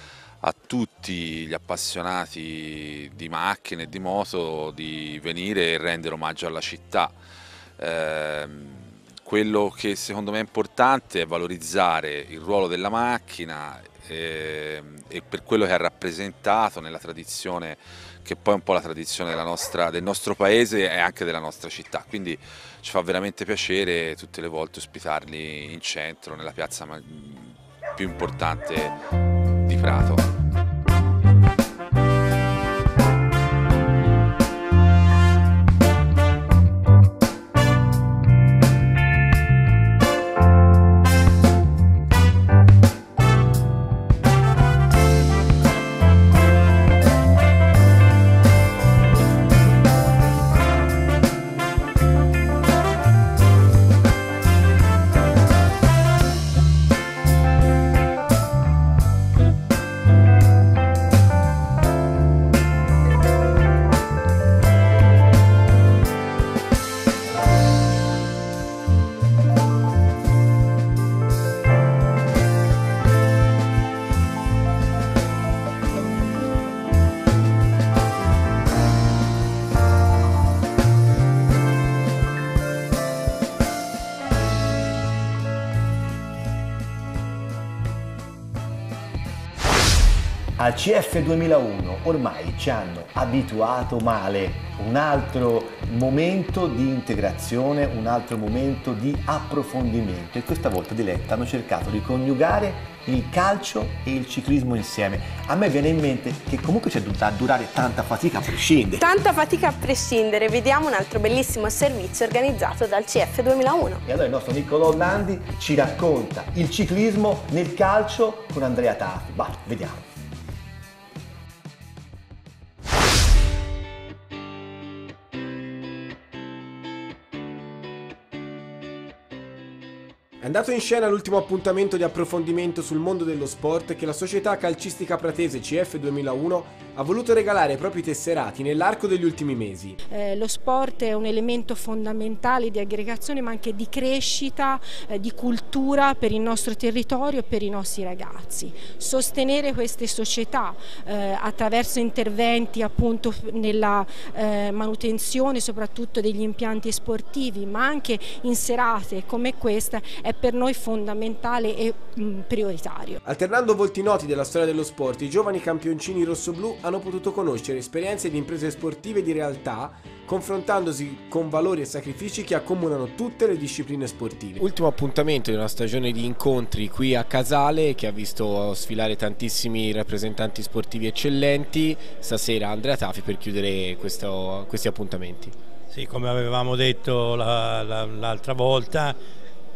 a tutti gli appassionati di macchine e di moto di venire e rendere omaggio alla città. Eh, quello che secondo me è importante è valorizzare il ruolo della macchina e, e per quello che ha rappresentato nella tradizione che poi è un po' la tradizione nostra, del nostro paese e anche della nostra città, quindi ci fa veramente piacere tutte le volte ospitarli in centro, nella piazza più importante di Prato. Al CF 2001 ormai ci hanno abituato male, un altro momento di integrazione, un altro momento di approfondimento e questa volta Diletta hanno cercato di coniugare il calcio e il ciclismo insieme. A me viene in mente che comunque c'è da durare tanta fatica a prescindere. Tanta fatica a prescindere, vediamo un altro bellissimo servizio organizzato dal CF 2001. E allora il nostro Niccolò Landi ci racconta il ciclismo nel calcio con Andrea Tafi. Va, vediamo. È andato in scena l'ultimo appuntamento di approfondimento sul mondo dello sport che la società calcistica pratese CF 2001 ha voluto regalare ai propri tesserati nell'arco degli ultimi mesi. Eh, lo sport è un elemento fondamentale di aggregazione ma anche di crescita, eh, di cultura per il nostro territorio e per i nostri ragazzi. Sostenere queste società eh, attraverso interventi appunto nella eh, manutenzione soprattutto degli impianti sportivi ma anche in serate come questa è per noi fondamentale e mh, prioritario. Alternando volti noti della storia dello sport, i giovani campioncini rossoblù hanno potuto conoscere esperienze di imprese sportive di realtà, confrontandosi con valori e sacrifici che accomunano tutte le discipline sportive. Ultimo appuntamento di una stagione di incontri qui a Casale che ha visto sfilare tantissimi rappresentanti sportivi eccellenti. Stasera Andrea Tafi per chiudere questo, questi appuntamenti. Sì, come avevamo detto l'altra la, volta,